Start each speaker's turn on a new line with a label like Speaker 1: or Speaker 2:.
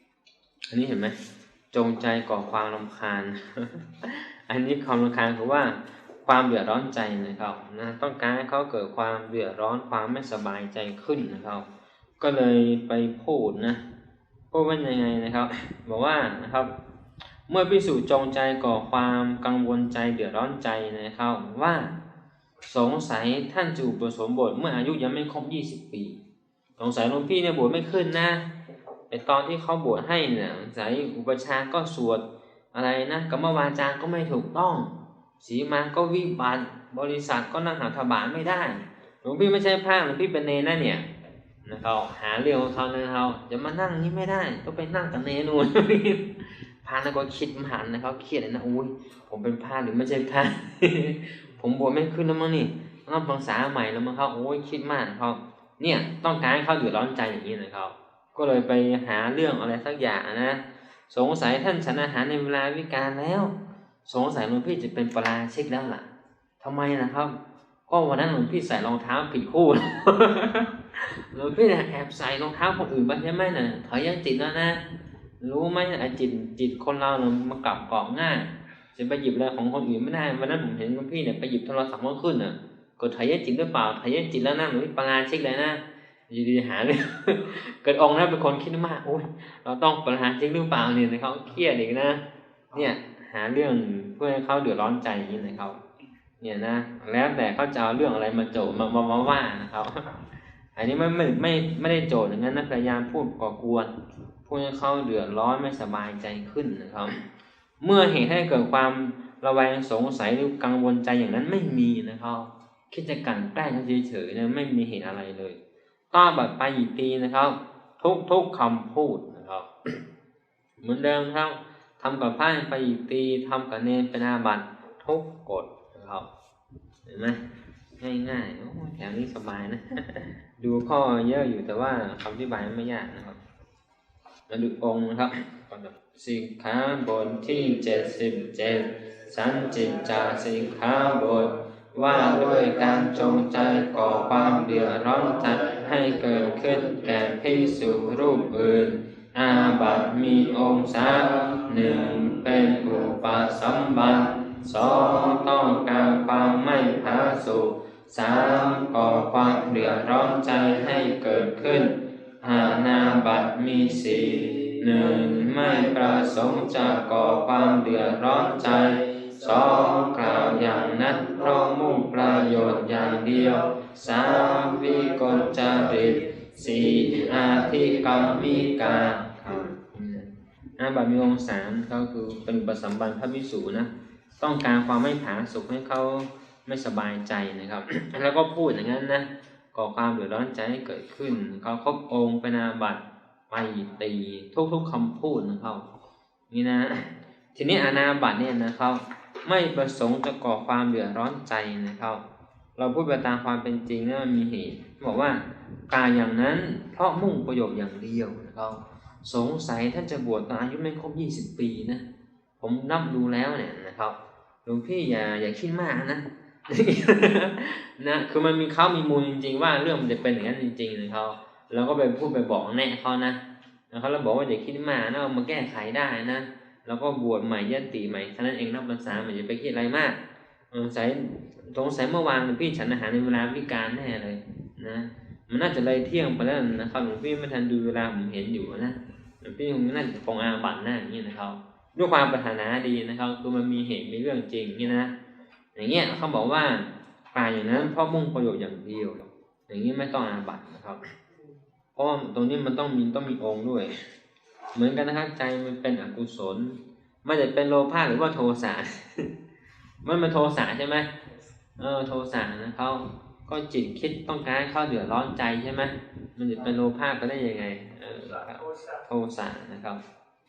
Speaker 1: อันนี้เห็นไหมจงใจก่อความรำคาญ อันนี้ความรำคาญคือว่าความเดือดร้อนใจนะครับนะต้องการให้เขาเกิดความเดือดร้อนความไม่สบายใจขึ้นนะครับ ก็เลยไปพูดนะ พูดว่ายังไงนะครับ บอกว่านะครับ เมื่อพิสูจน์จงใจก่อความกังวลใจเดือดร้อนใจนะครับ ว่าสงสัยท่านจะอุปสมบทเมื่ออายุยังไม่ครบ20ปี สงสัยหลวงพี่เนี่ยบวชไม่ขึ้นนะไอตอนที่เขาบวชให้เนี่ยสงสัยอุปชาก็สวดอะไรนะกรรมวาจาก็ไม่ถูกต้อง สีมาก็วิบัติบริษัทก็นั่งหาถบานไม่ได้ หลวงพี่ไม่ใช่พระหลวงพี่เป็นเนรนะเนี่ย นะครับหาเรื่องของเขานะครับจะมานั่งนี่ไม่ได้ต้องไปนั่งกับเนนูนพระนะก็คิดมหันนะครับเครียดเลยนะอุ้ยผมเป็นพระหรือไม่ใช่พระผมบวชไม่ขึ้นแล้วมั้งนี่ต้องภาษาใหม่แล้วมั้งครับโอ้ยคิดมากนะครับ เนี่ยต้องการให้เขาเดือดร้อนใจอย่างนี้นะครับ ก็เลยไปหาเรื่องอะไรสักอย่างนะ สงสัยท่านฉันอาหารในเวลาวิการแล้ว สงสัยหลวงพี่จะเป็นปราชิกแล้วล่ะทำไมนะครับ ก็วันนั้นหลวงพี่ใส่รองเท้าผิดคู่หลวงพี่เนี่ยแอบใส่รองเท้าคนอื่นไปใช่ไหมนี่ยถอยยังจิตแล้วนะรู้ไหมไอ้จิตจิตคนเราเนี่ยมันกลับเกาะง่ายจะไปหยิบอะไรของคนอื่นไม่ได้วันนั้นผมเห็นหลวงพี่เนี่ยไปหยิบโทรศัพท์มือขึ้นอะกดถอยยังจิตหรือเปล่าถอยยังจิตแล้วนะหลวงพี่ปราชิกเลยนะอยู่ดีหาเลยเกิดองค์นั้นเป็นคนคิดมากโอ้ยเราต้องปราชิกหรือเปล่าเนี่ยเขาเครียดอีกนะ เนี่ยหาเรื่องเพื่อให้เขาเดือดร้อนใจอย่างนี้นะครับ เนี่ยนะแล้วแต่เขาจะเอาเรื่องอะไรมาโจมามามาว่านะครับอันนี้ไม่ไม่ไม่ไม่ได้โจทย์อย่างนั้นนะพยายามพูดก่อกวนพูดให้เขาเดือดร้อนไม่สบายใจขึ้นนะครับ เมื่อเหตุให้เกิดความระแวงสงสัยหรือกังวลใจอย่างนั้นไม่มีนะครับคิดจะกันแกล้งเขาเฉยๆนะไม่มีเหตุอะไรเลยต้อบัดไปอีกปีนะครับ ทุกทุกคำพูดนะครับ เหมือนเดิมครับทำกับพระไปอีกปีทำกับเนรเป็นอาบัตทุกกฎ ครับเห็นไหมง่ายๆโอ้แถวนี้สบายนะ ดูข้อเยอะอยู่แต่ว่าคำอธิบายไม่ยากนะครับมาดูองค์นะครับสิกขาบทที่เจ็ดสิบเจ็ดสันจิตจาสิกขาบทว่าด้วยการจงใจก่อความเดือดร้อนใจให้เกิดขึ้นแก่พิสุรูปอื่น อาบัตมีองค์สามหนึ่งเป็นอุปสัมบัติ สองต้องการความไม่ผาสุกสามก่อความเดือดร้อนใจให้เกิดขึ้น หานาบัตมีสี่หนึ่งไม่ประสงค์จะก่อความเดือดร้อนใจสองกล่าวอย่างนั้นเพราะมุ่งประโยชน์อย่างเดียวสามวิกลจริตสี่อาธิกรรมิกาอาบัตมีองค์สามก็คือเป็นประสัมบันพระวิสูนะ ต้องการความไม่ผาสุกให้เขาไม่สบายใจนะครับ แล้วก็พูดอย่างนั้นนะก่อความเดือดร้อนใจให้เกิดขึ้นเขาครบองค์เป็นอาบัตไปตีทุกๆคำพูดนะครับนี่นะทีนี้อาณาบัตเนี่ยนะครับไม่ประสงค์จะก่อความเดือดร้อนใจนะครับเราพูดไปตามความเป็นจริงนะมันมีเหตุบอกว่าการอย่างนั้นเพราะมุ่งประโยชน์อย่างเดียวนะครับสงสัยท่านจะบวชตอนอายุไม่ครบยี่สิบปีนะ ผมนับดูแล้วเนี่ยนะครับหลวงพี่อย่าอย่าคิดมากนะนะคือมันมีเขามีมูลจริง ๆ ว่าเรื่องมันจะเป็นอย่างนั้นจริงๆนะครับแล้วก็ไปพูดไปบอกแน่เขานะนะครับเราบอกว่าอย่าคิดมากนะเอามาแก้ไขได้นะแล้วก็บวชใหม่ยันตีใหม่ท่านั้นเองนับภาษามันจะไปคิดอะไรมากสงสัยสงสัยเมื่อวานหลวงพี่ฉันอาหารในเวลาวิการแน่เลยนะมันน่าจะเลยเที่ยงไปแล้วนะครับหลวงพี่ไม่ทันดูเวลาผมเห็นอยู่นะหลวงพี่คงน่าจะคงอาบัตหน้าอย่างนี้นะครับ ด้วยความปรารถนาดีนะครับคือมันมีเหตุมีเรื่องจริงนี่นะอย่างเงี้ยเขาบอกว่าป่าอย่างนั้นเพราะมุ่งประโยชน์อย่างเดียว อย่างนี้ไม่ต้องอาบัตนะครับเพราะตรงนี้มันต้องมีต้องมีองค์ด้วย เหมือนกันนะครับใจมันเป็นอกุศลไมันจะเป็นโลภะหรือว่าโทสะมันเป็นโทสะใช่ไหมเออโทสะนะเขาก็จิตคิดต้องการให้เขาเดือดร้อนใจใช่ไหมมันจะเป็นโลภะไปได้ยังไง เออโทสะนะครับ